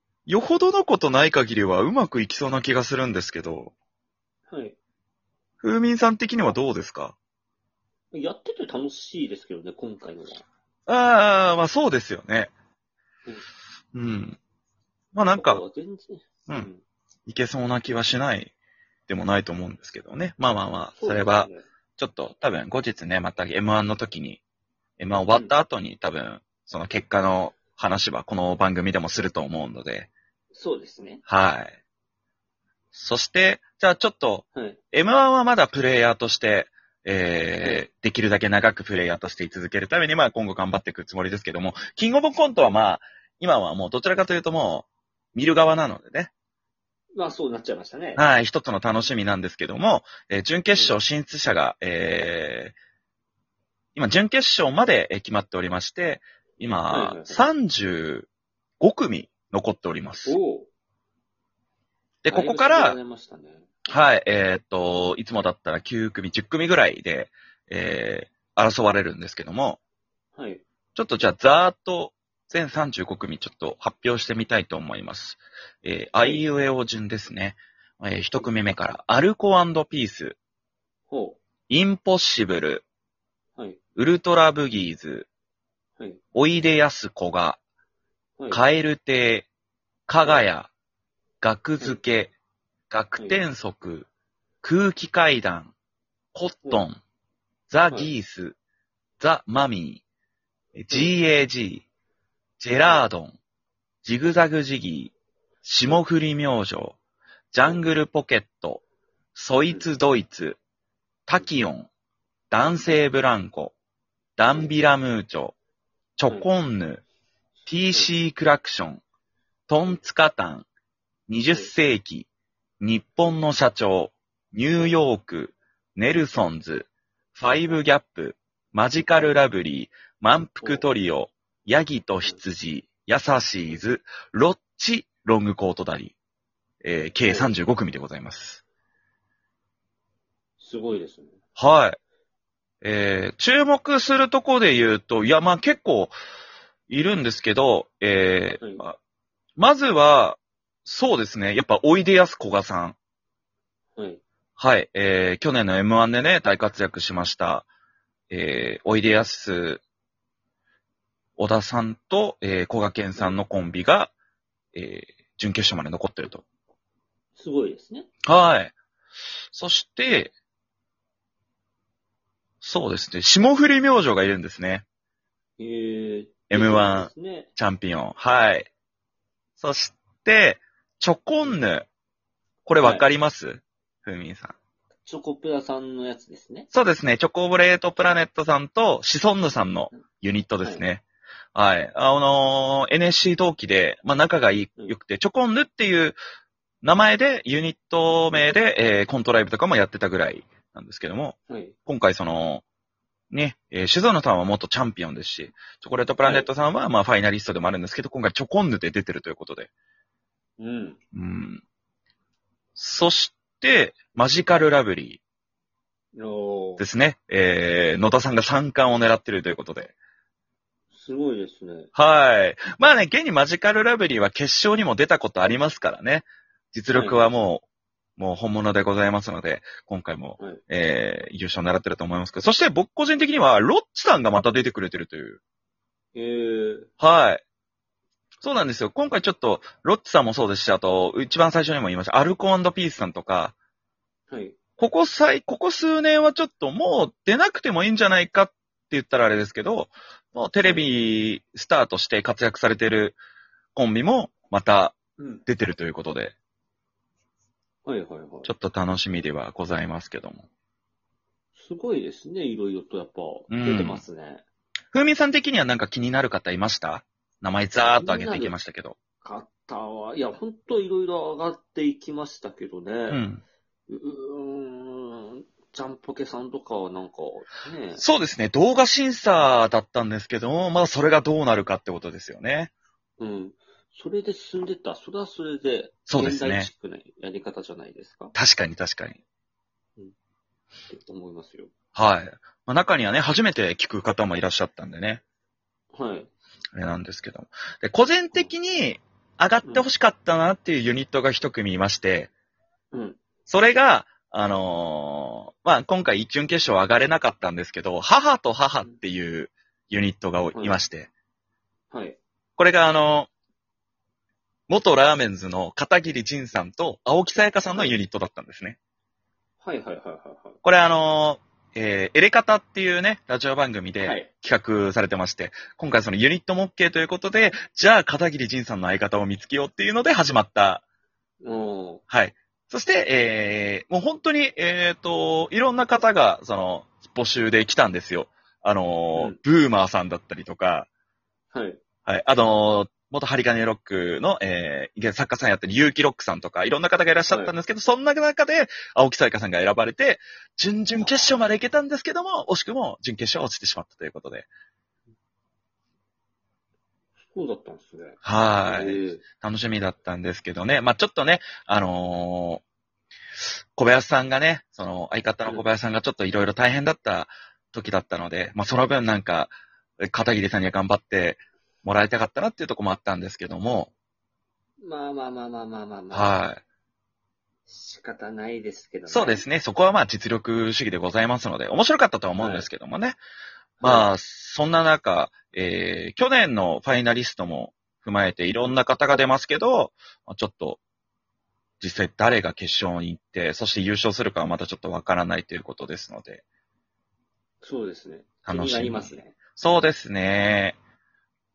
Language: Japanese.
よほどのことない限りはうまくいきそうな気がするんですけど、はい。風民さん的にはどうですかやってて楽しいですけどね、今回のは。ああ、まあそうですよね。うん。まあなんだか、ら全然。うんいけそうな気はしないでもないと思うんですけどね。まあまあまあ、それはは、ちょっと多分後日ね、また M1 の時に M1 終わった後に多分、その結果の話はこの番組でもすると思うので、そうですね。はい。そして、じゃあちょっと、はい。 M1 はまだプレイヤーとして、えー、できるだけ長くプレイヤーとして居続けるために、まあ今後頑張っていくつもりですけども、キングオブコントはまあ、今はもうどちらかというともう、見る側なのでね、まあそうなっちゃいましたね。はい、一つの楽しみなんですけども、えー準決勝進出者が、えー、今、準決勝までえー決まっておりまして、はいはい今は、い35組残っております。おで、ここかだらいぶ、違いましたねはい、えーっと、いつもだったら9組、10組ぐらいで、えー、争われるんですけども、はい。ちょっとじゃあ、ざーっと、全35組ちょっと発表してみたいと思います。えー、あはいいうえお順ですね。えー、1組目から、アルコピース、ほインポッシブル、う。はい。ウルトラブギーズ、はい。おいでやすこが、はい。カエル亭、かがや、学付け、学天則、空気階段、コットン、ザ・ギース、ザ・マミー、GAG、ジェラードン、ジグザグジギー、霜降り明星、ジャングルポケット、そいつドイツ、タキオン、男性ブランコ、ダンビラムーチョ、チョコンヌ、PC クラクション、トンツカタン、20世紀、日本の社長、ニューヨーク、ネルソンズ、ファイブギャップ、マジカルラブリー、満腹トリオ、ヤギと羊、ヤサシーズ、ロッチ、ロングコートダリ、えー計35組でございます。すごいですね。はい。えー注目するとこで言うと、いや、まあ結構いるんですけど、えーはいまあまずは、そうですね、やっぱおいでやすこがさん。はい。はい、えー去年の M1 でね、大活躍しました。えーおいでやす、小田さんと、えー、小賀健さんのコンビが、えー準決勝まで残ってると。すごいですね。はい。そして、そうですね。霜降り明星がいるんですね。えー、 M1 ですね。チャンピオン。はい。そして、チョコンヌ。これわかりますふうみんさん。チョコプラさんのやつですね。そうですね。チョコブレートプラネットさんとシソンヌさんのユニットですね。はい。あのー NSC 同期で、まあ、仲がいい、うん良くて、チョコンヌっていう名前で、ユニット名で、えーコントライブとかもやってたぐらいなんですけども、はい。今回その、ね、えー、シゾンヌさんは元チャンピオンですし、チョコレートプラネットさんは、まあ、ファイナリストでもあるんですけど、今回チョコンヌで出てるということで。うん。うん。そして、マジカルラブリおーーですね。えー、野田さんが3冠を狙ってるということで。すごいですね。はい。まあね、現にマジカルラブリーは決勝にも出たことありますからね。実力はもう、もう本物でございますので、今回も、はいえー、優勝狙ってると思いますけど、そして僕個人的には、ロッチさんがまた出てくれてるという。えー、はい。そうなんですよ。今回ちょっと、ロッチさんもそうですし、あと、一番最初にも言いました、アルコピースさんとか、はい。ここ最、ここ数年はちょっともう出なくてもいいんじゃないかって言ったらあれですけど、もうテレビスターとして活躍されてるコンビもまたうん。出てるということで、はいはいはい。ちょっと楽しみではございますけども。すごいですね。いろいろとやっぱ、出てますね。ふうみんさん的にはなんか気になる方いました名前ざーっと上げていきましたけど。方は、いや、ほんといろいろ上がっていきましたけどね。う。うんーん。ジャンポケさんとかはなんか、ね。そうですね。動画審査だったんですけども、まあそれがどうなるかってことですよね。うん。それで進んでった。それはそれで、そうですね現代チックなやり方じゃないですかっ確かに確かに。て思いますよ。はい。まあ、中にはね、初めて聞く方もいらっしゃったんでね。はい。あれなんですけども。で、個人的に上がってほしかったなっていうユニットが一組いまして、うん。それが、あのーまあ、今回一準決勝上がれなかったんですけど、母と母っていうユニットがおいまして、はい。これがあの元ラーメンズの片桐仁さんと青木さやかさんのユニットだったんですね。はいはいはいはいはい。これあのーえー、エレカタっていうね、ラジオ番組はでい。企画されてまして、今回そのユニット模型ということで、じゃあ片桐仁さんの相方を見つけようっていうので始まった。うん。はい。そして、えー、もう本当に、えっ、と、いろんな方が、その、募集で来たんですよ。あのー、うんブーマーさんだったりとか、はい。はい。あのー元ハリカネロックの、えー、作家さんやったり、結城ロックさんとか、いろんな方がいらっしゃったんですけど、そんな中で、青木さやかさんが選ばれて、準々決勝まで行けたんですけども、惜しくも準決勝は落ちてしまったということで。そうだったんですね。はえい。ー楽しみだったんですけどね。まあ、ちょっとね、あのー小林さんがね、その、相方の小林さんがちょっといろいろ大変だった時だったので、まあ、その分なんか、片桐さんには頑張ってもらいたかったなっていうところもあったんですけども、まあまあまあまあまあまあまあ。はい。仕方ないですけどね。そうですね。そこはまあ実力主義でございますので、面白かったとは思うんですけどもね。まあ、そんな中、えー、去年のファイナリストも踏まえていろんな方が出ますけど、まあちょっと、実際誰が決勝に行って、そして優勝するかはまたちょっとわからないということですので。そうですね。気楽しみになりますね。そうですね。